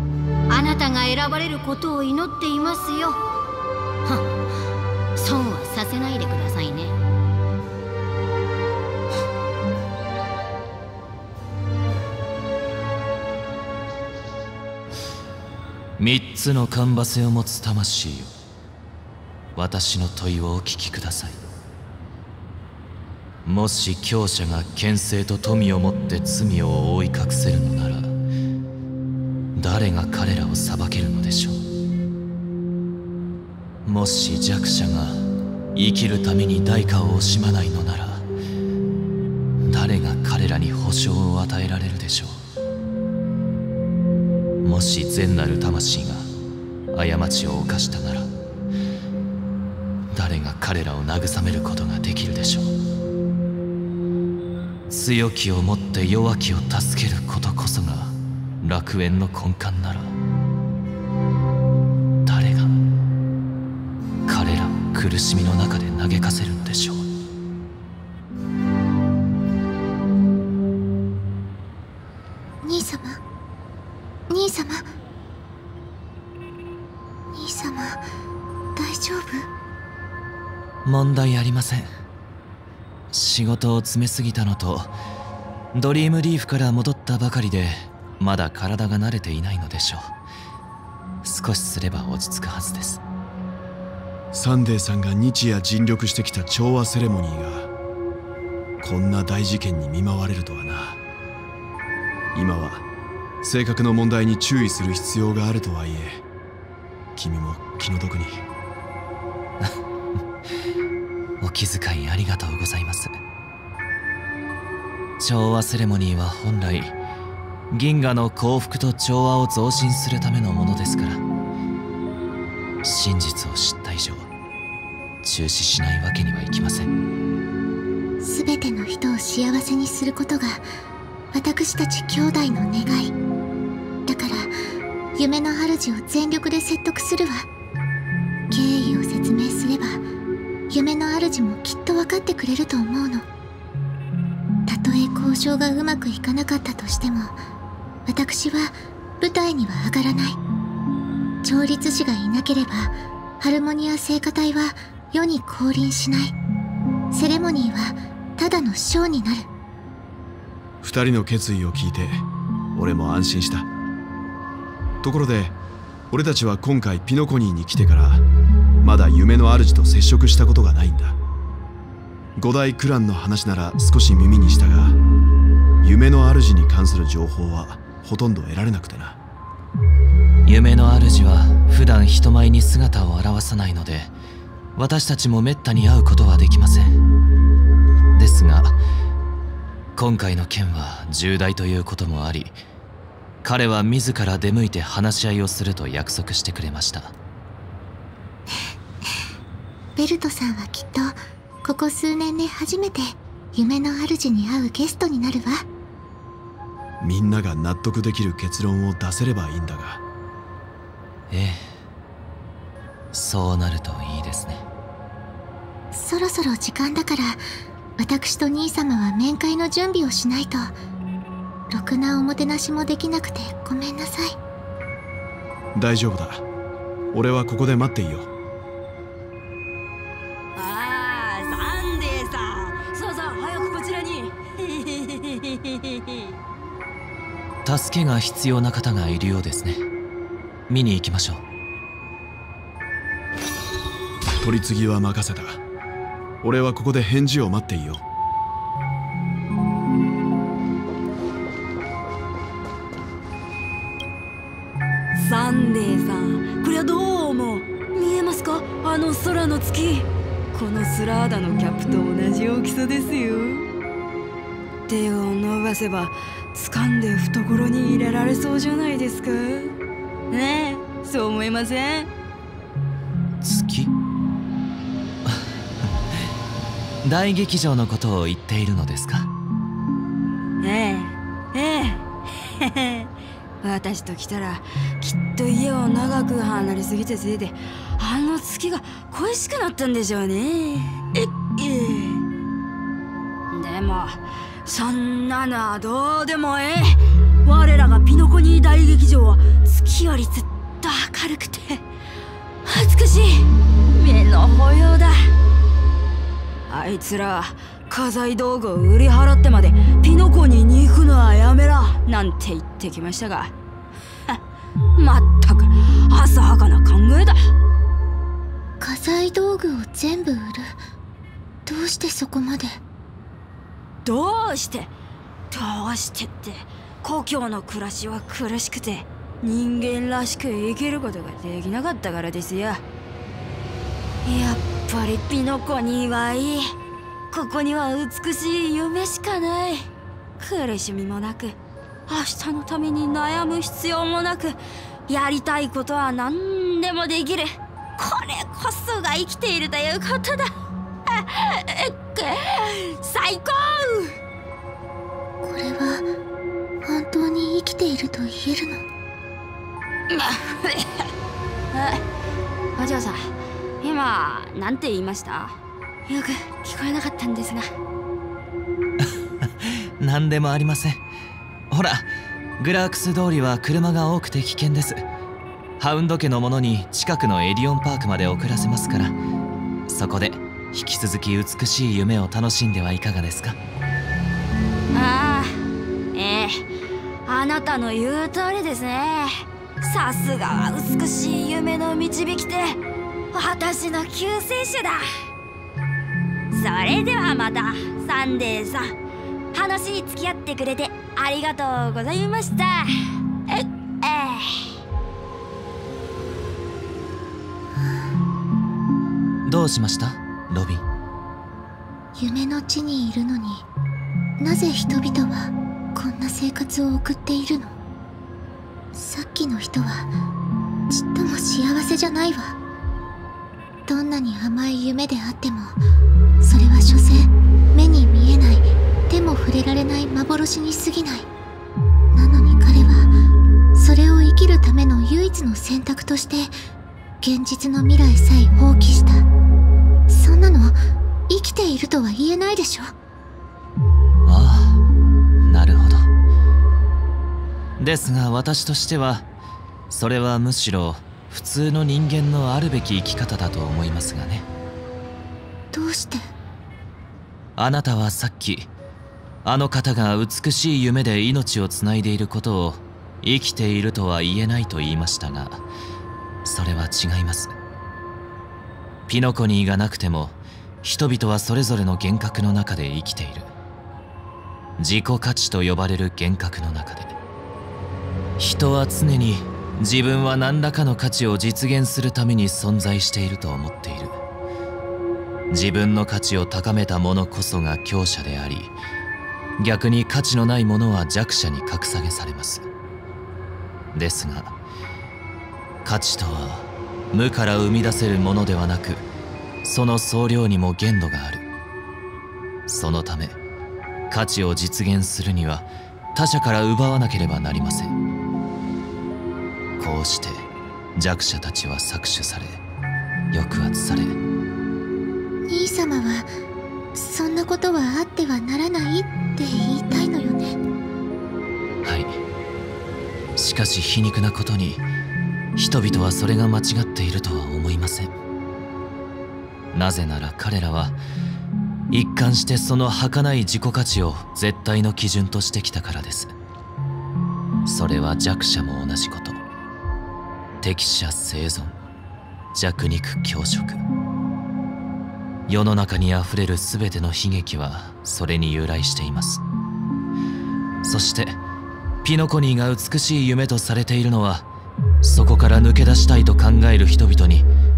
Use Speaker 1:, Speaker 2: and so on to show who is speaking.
Speaker 1: あなたが選ばれることを祈っていますよ。は 損はさせないでくださいね。
Speaker 2: 三つのカンバセを持つ魂よ私の問いをお聞きください。もし強者が権勢と富をもって罪を覆い隠せるのなら誰が彼らを裁けるのでしょう？もし弱者が生きるために代価を惜しまないのなら誰が彼らに保証を与えられるでしょう？もし善なる魂が過ちを犯したなら誰が彼らを慰めることができるでしょう？強きをもって弱きを助けることこそが楽園の根幹なら誰が彼らを苦しみの中で嘆かせるのでしょう。
Speaker 3: 兄様？兄様？兄様大丈夫？
Speaker 2: 問題ありません仕事を詰めすぎたのとドリームリーフから戻ったばかりでまだ体が慣れていないのでしょう。少しすれば落ち着くはずです。
Speaker 4: サンデーさんが日夜尽力してきた調和セレモニーがこんな大事件に見舞われるとはな。今は性格の問題に注意する必要があるとはいえ君も気の毒に。
Speaker 2: お気遣いありがとうございます調和セレモニーは本来銀河の幸福と調和を増進するためのものですから。真実を知った以上中止しないわけにはいきません。
Speaker 3: 全ての人を幸せにすることが私たち兄弟の願い。だから夢の主を全力で説得するわ。経緯を説明すれば夢の主もきっと分かってくれると思うの。交渉がうまくいかなかったとしても私は舞台には上がらない。調律師がいなければハルモニア聖歌隊は世に降臨しない。セレモニーはただのショーになる。
Speaker 4: 二人の決意を聞いて俺も安心した。ところで俺たちは今回ピノコニーに来てからまだ夢の主と接触したことがないんだ。五大クランの話なら少し耳にしたが夢の主に関する情報はほとんど得られなくてな。
Speaker 2: 夢の主は普段人前に姿を現さないので私たちもめったに会うことはできません。ですが今回の件は重大ということもあり彼は自ら出向いて話し合いをすると約束してくれました。
Speaker 3: ベルトさんはきっとここ数年で初めて夢の主に会うゲストになるわ。
Speaker 4: みんなが納得できる結論を出せればいいんだが。
Speaker 2: ええ。そうなるといいですね。
Speaker 3: そろそろ時間だから私と兄様は面会の準備をしないと。ろくなおもてなしもできなくてごめんなさい。
Speaker 4: 大丈夫だ。俺はここで待っていよ。う
Speaker 2: 助けが必要な方がいるようですね。見に行きましょう。
Speaker 4: 取り次ぎは任せた。俺はここで返事を待っていよう。
Speaker 5: サンデーさんこれはどう思う？見えますか？あの空の月。このスラーダのキャップと同じ大きさですよ。手を伸ばせば掴んで懐に入れられそうじゃないですか？ねえそう思いません？
Speaker 2: 月？大劇場のことを言っているのですか？
Speaker 5: ええええ。私と来たらきっと家を長く離れすぎたせいであの月が恋しくなったんでしょうね。ええ。でもそんなのはどうでもええ。我らがピノコニー大劇場は月よりずっと明るくて美しい。目の保養だ。あいつら家財道具を売り払ってまでピノコニーに行くのはやめろなんて言ってきましたが。まったく浅はかな考えだ。
Speaker 3: 家財道具を全部売る。どうしてそこまで。
Speaker 5: どうしてどうしてって故郷の暮らしは苦しくて人間らしく生きることができなかったからですよ。やっぱりピノコニーはいいここには美しい夢しかない。苦しみもなく明日のために悩む必要もなくやりたいことは何でもできる。これこそが生きているということだ。最高
Speaker 3: これは本当に生きていると言えるの
Speaker 5: お嬢さん今なんて言いましたよく聞こえなかったんですが
Speaker 2: 何でもありませんほらグラークス通りは車が多くて危険ですハウンド家の者に近くのエディオンパークまで送らせますからそこで引き続き美しい夢を楽しんではいかがですか？
Speaker 5: ああええ。あなたの言う通りですね。さすがは美しい夢の導き手。私の救世主だ。それではまたサンデーさん。話付き合ってくれてありがとうございました。ええ。
Speaker 2: どうしました？ロビン
Speaker 3: 夢の地にいるのになぜ人々はこんな生活を送っているの？さっきの人はちっとも幸せじゃないわ。どんなに甘い夢であってもそれは所詮目に見えない手も触れられない幻に過ぎない。なのに彼はそれを生きるための唯一の選択として現実の未来さえ放棄した。んなの生きているとは言えないでしょ。
Speaker 2: ああなるほど。ですが私としてはそれはむしろ普通の人間のあるべき生き方だと思いますがね。
Speaker 3: どうして？
Speaker 2: あなたはさっきあの方が美しい夢で命をつないでいることを生きているとは言えないと言いましたがそれは違いますピノコニーがなくても人々はそれぞれの幻覚の中で生きている。自己価値と呼ばれる幻覚の中で。人は常に自分は何らかの価値を実現するために存在していると思っている。自分の価値を高めた者こそが強者であり逆に価値のない者は弱者に格下げされます。ですが価値とは無から生み出せるものではなくその総量にも限度がある。そのため価値を実現するには他者から奪わなければなりません。こうして弱者たちは搾取され抑圧され。
Speaker 3: 兄様はそんなことはあってはならないって言いたいのよね。
Speaker 2: はい。しかし皮肉なことに人々はそれが間違っているとは思いません。なぜなら彼らは一貫してその儚い自己価値を絶対の基準としてきたからです。それは弱者も同じこと。適者生存。弱肉強食。世の中にあふれる全ての悲劇はそれに由来しています。そしてピノコニーが美しい夢とされているのはそこから抜け出したいと考える人々に